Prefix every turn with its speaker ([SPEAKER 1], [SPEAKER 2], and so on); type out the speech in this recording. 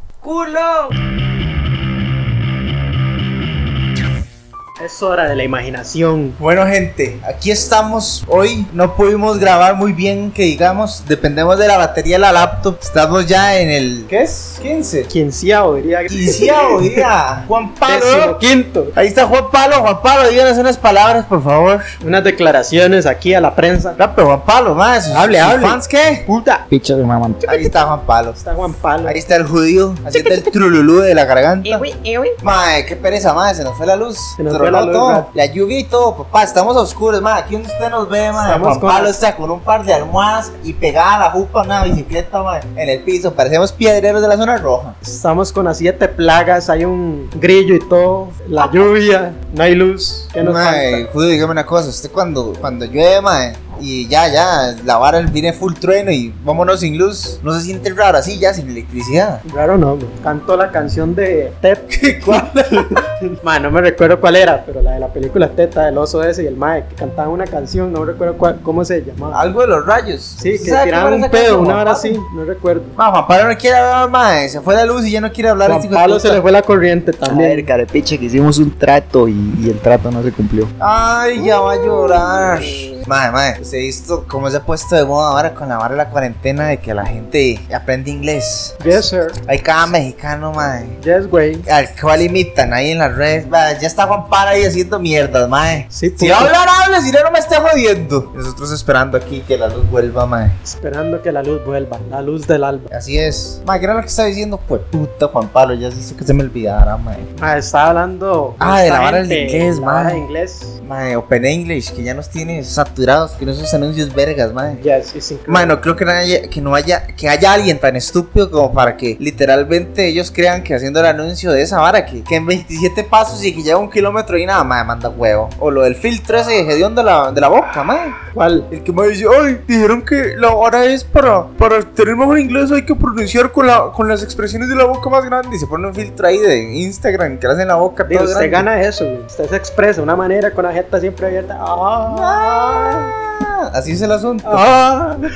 [SPEAKER 1] ¡Culo!
[SPEAKER 2] Es hora de la imaginación.
[SPEAKER 3] Bueno gente, aquí estamos. Hoy no pudimos grabar muy bien, que digamos, dependemos de la batería de la laptop. Estamos ya en el... ¿Qué es? 15.
[SPEAKER 2] Quien seao diría que.
[SPEAKER 3] Quinceavo día. Juan
[SPEAKER 2] Décimo
[SPEAKER 3] Palo.
[SPEAKER 2] quinto.
[SPEAKER 3] Ahí está Juan Palo. Juan Palo, díganos unas palabras, por favor.
[SPEAKER 2] Unas declaraciones aquí a la prensa.
[SPEAKER 3] No, pero Juan Palo, más.
[SPEAKER 2] Hable, hable.
[SPEAKER 3] ¿Fans qué?
[SPEAKER 2] Puta.
[SPEAKER 3] Ahí está Juan Palo.
[SPEAKER 2] Está Juan Palo.
[SPEAKER 3] Ahí está el judío haciendo el trululú de la garganta.
[SPEAKER 1] Ewi, ewi.
[SPEAKER 3] Mae, qué pereza, mae, se nos fue la luz.
[SPEAKER 2] Se nos fue la
[SPEAKER 3] Tronó
[SPEAKER 2] luz,
[SPEAKER 3] todo.
[SPEAKER 2] mae.
[SPEAKER 3] La lluvia y todo, papá, estamos oscuros, mae. Aquí donde usted nos ve, mae.
[SPEAKER 2] Estamos
[SPEAKER 3] Juan
[SPEAKER 2] con-
[SPEAKER 3] Pablo está con un par de almohadas y pegada a la jupa una bicicleta, mae, en el piso. Parecemos piedreros de la zona roja.
[SPEAKER 2] Estamos con las siete plagas. Hay un grillo y todo. La lluvia. No hay luz. ¿Qué nos
[SPEAKER 3] Mae,
[SPEAKER 2] falta?
[SPEAKER 3] Julio, dígame una cosa. Usted cuando, cuando llueve, mae, y ya, ya, la vara viene full trueno y vámonos sin luz. No se siente raro así, ya, sin electricidad.
[SPEAKER 2] Raro nombre. Cantó la canción de Tep. ¿Cuál? Man, no me recuerdo cuál era, pero la de la película Teta, el oso ese y el Mae, que cantaban una canción, no recuerdo cuál, cómo se llamaba.
[SPEAKER 3] Algo de los rayos.
[SPEAKER 2] Sí,
[SPEAKER 3] ¿Usted
[SPEAKER 2] que
[SPEAKER 3] sabe cuál
[SPEAKER 2] tiraban
[SPEAKER 3] es
[SPEAKER 2] un
[SPEAKER 3] esa canción,
[SPEAKER 2] pedo, una
[SPEAKER 3] Juan
[SPEAKER 2] hora
[SPEAKER 3] Pablo?
[SPEAKER 2] así, no recuerdo.
[SPEAKER 3] Ma, Juan Pablo no quiere hablar, mae. Se fue la luz y ya no quiere hablar.
[SPEAKER 2] Juan
[SPEAKER 3] este hijo de
[SPEAKER 2] Pablo se
[SPEAKER 3] puta.
[SPEAKER 2] le fue la corriente
[SPEAKER 4] A ver,
[SPEAKER 2] también.
[SPEAKER 4] carepiche, que hicimos un trato y, y el trato no se cumplió.
[SPEAKER 3] Ay, ya va a llorar. Madre, madre, se ha visto cómo se ha puesto de moda ahora con la vara de la cuarentena de que la gente aprende inglés.
[SPEAKER 2] Yes, sir.
[SPEAKER 3] Hay cada mexicano, madre.
[SPEAKER 2] Yes, güey.
[SPEAKER 3] Al cual imitan ahí en las redes. Mae, ya está Juan Para ahí haciendo mierdas, madre.
[SPEAKER 2] Sí,
[SPEAKER 3] Si
[SPEAKER 2] puto.
[SPEAKER 3] va a hablar, hable, si no, no me esté jodiendo. Nosotros esperando aquí que la luz vuelva, madre.
[SPEAKER 2] Esperando que la luz vuelva, la luz del alba.
[SPEAKER 3] Así es. Madre, ¿qué era lo que estaba diciendo? Pues puta, Juan Pablo, ya se hizo que se me olvidara, madre.
[SPEAKER 2] Ah, estaba hablando.
[SPEAKER 3] Ah, de la
[SPEAKER 2] esta
[SPEAKER 3] vara del
[SPEAKER 2] gente,
[SPEAKER 3] inglés,
[SPEAKER 2] la vara
[SPEAKER 3] mae.
[SPEAKER 2] de inglés.
[SPEAKER 3] Madre, Open English, que ya nos tiene saturados con esos anuncios vergas, madre.
[SPEAKER 2] Yes, it's incredible.
[SPEAKER 3] Mano, creo que no haya, que no haya, que haya alguien tan estúpido como para que literalmente ellos crean que haciendo el anuncio de esa vara, que, que en 27 pasos y que lleva un kilómetro y nada, más manda huevo. O lo del filtro ese hediondo de la, de la boca, madre.
[SPEAKER 2] ¿Cuál?
[SPEAKER 3] El que me dice, ay, dijeron que la vara es para, para tener mejor inglés, hay que pronunciar con, la, con las expresiones de la boca más grande. Y se pone un filtro ahí de Instagram que le hacen la boca.
[SPEAKER 2] Digo,
[SPEAKER 3] todo
[SPEAKER 2] usted
[SPEAKER 3] grande.
[SPEAKER 2] gana eso, güey. Usted se expresa de una manera con la jeta siempre abierta. Ah,
[SPEAKER 3] Ah, Así es el asunto.
[SPEAKER 2] ah.